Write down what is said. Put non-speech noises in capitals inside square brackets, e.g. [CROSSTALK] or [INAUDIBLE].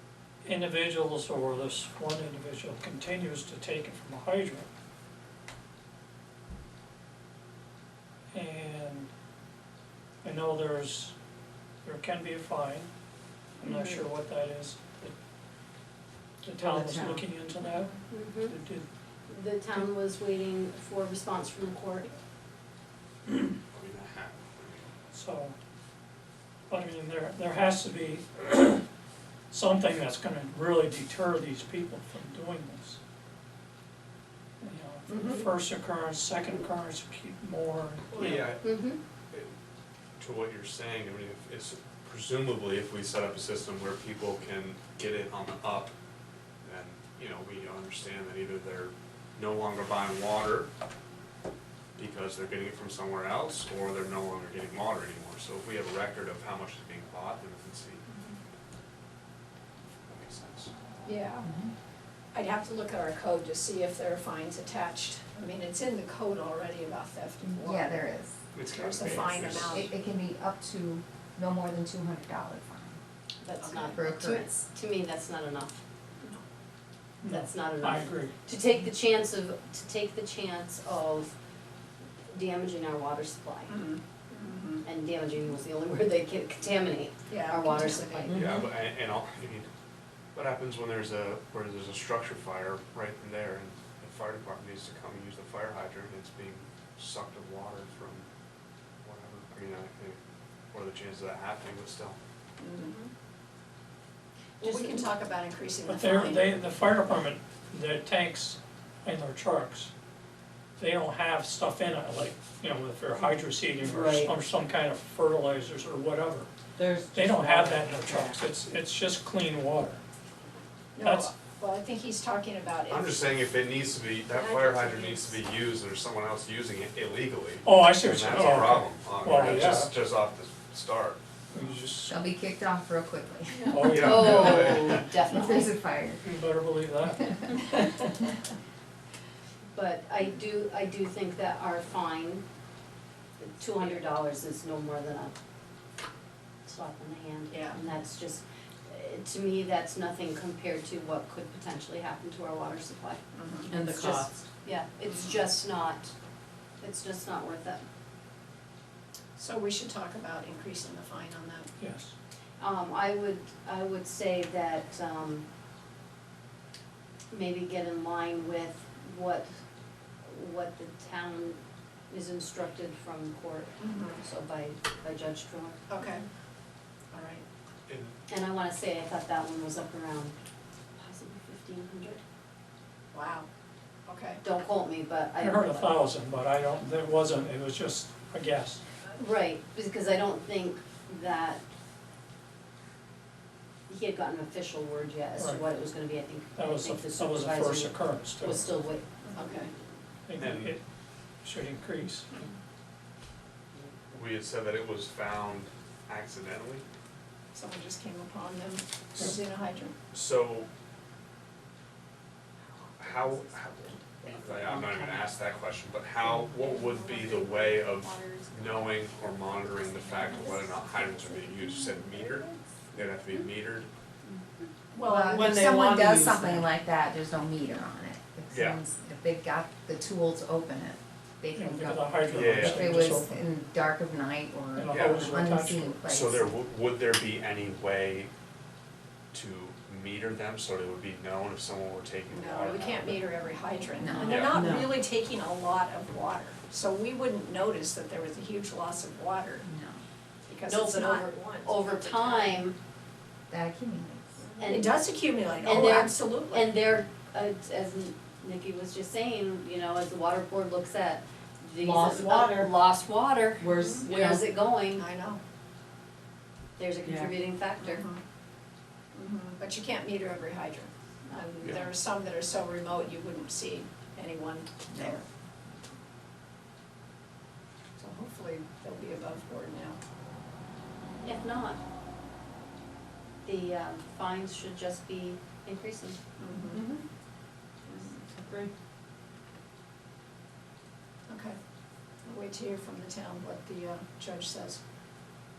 individuals or this one individual continues to take it from a hydrant, and I know there's, there can be a fine, I'm not sure what that is. The- The town was town. looking into that, Mhm. Did- did- The town was waiting for a response from the court. I mean, I have, I so, I mean, there, there has to be [CLEARS THROAT] something that's gonna really deter these people from doing this. You know, Mhm. first occurrence, second occurrence, pe- more, mean- Well, yeah, Mm-hmm. to what you're saying, I mean, if, it's presumably if we set up a system where people can get it on the up, then, you know, we understand that either they're no longer buying water because they're getting it from somewhere else, or they're no longer getting water anymore, so if we have a record of how much is being bought, then we can see. Mm-hmm. That makes sense. Yeah, I'd have to look at our code to see if there are fines attached. I mean, it's in the code already about theft of water. Yeah, there is. It's There's gotta a be. fine There's- amount. It, it can be up to no more than two hundred dollar fine. That's Okay. not, For to, occurrence. to me, that's not enough. That's not enough. I agree. To take the chance of, to take the chance of damaging our water supply. Mm-hmm. Mm-hmm. And damaging was the only [LAUGHS] word they could contaminate. Yeah. Our water contaminate. supply. Mm-hmm. Yeah, but, and, and all, I mean, what happens when there's a, where there's a structure fire right in there and the fire department needs to come and use the fire hydrant and it's being sucked of water from whatever, I mean, I think, what are the chances of that happening, but still. Mm-hmm. Well, we can talk about increasing the But they're, fine. they, the fire department, their tanks and their trucks, they don't have stuff in it, like, you know, if they're hydroseeding or Right. some, some kind of fertilizers or whatever. There's. They don't have that in their trucks, it's, it's just clean water. No, That's- well, I think he's talking about I'm if, just saying if it needs to be, that fire hydrant needs to be used and there's someone else using it illegally, Oh, I see then what that's you're a saying. problem, um, Well, that's just, yeah. just off the start. You just, They'll be kicked off real quickly oh, yeah, [LAUGHS] Oh, if there's definitely. a fire. you better believe that. But I do, I do think that our fine, two hundred dollars is no more than a slap in the hand. Yeah. And that's just, uh, to me, that's nothing compared to what could potentially happen to our water supply. Mm-hmm. And the It's just- cost. Mm-hmm. Yeah, it's just not, it's just not worth it. so we should talk about increasing the fine on that. Yes, Um, I would, I would say that, um, maybe get in line with what, what the town is instructed from the court, so by, by Judge Truitt. Okay, all right. And And I wanna say, I thought that one was up around possibly fifteen hundred. Wow, okay. Don't quote me, but I I. heard a thousand, but I don't, there wasn't, it was just a guess. Right, because I don't think that he had gotten official word yet as to Right. what it was gonna be, I think, I That was, the- think the that was the first supervisor occurrence too. was still wait, Okay. It- And- It should increase. we had said that it was found accidentally, Someone just came upon them using a hydrant. So, how, how, I'm not even gonna ask that question, but how, what would be the way of knowing or monitoring the fact of whether or not hydrants are being used, You said metered? They'd have to be metered, Well, when Uh, if they someone wanna does use something that. like that, there's no meter on it. If Yeah. someone's, if they've got the tool to open it, they You know, can because go. a hydrant Yeah. was If it just was open. in dark of night or And an a Yeah. hose attached to unseen it. place. so there, w- would there be any way to meter them, so it would be known if someone were taking water? No, we can't meter every hydrant, No. and they're Yeah. not No. really taking a lot of water, so we wouldn't notice that there was a huge loss of water, No, because No, it's but not. over time, that accumulates. It and, does accumulate, And oh, they're- absolutely. and there, uh, as Nikki was just saying, you know, as the water board looks at these. Lost uh, water. Lost water, Where's, you where's know, it going? I know. There's a Yeah. contributing factor. Mhm. But you can't meter every hydrant, and Yeah. there are some that are so remote, you wouldn't see anyone there. So hopefully, they'll be above board now. Uh-huh. If not, the um, fines should just be increasing. Mm-hmm. agree. Okay, I'll wait to hear from the town what the uh, judge says.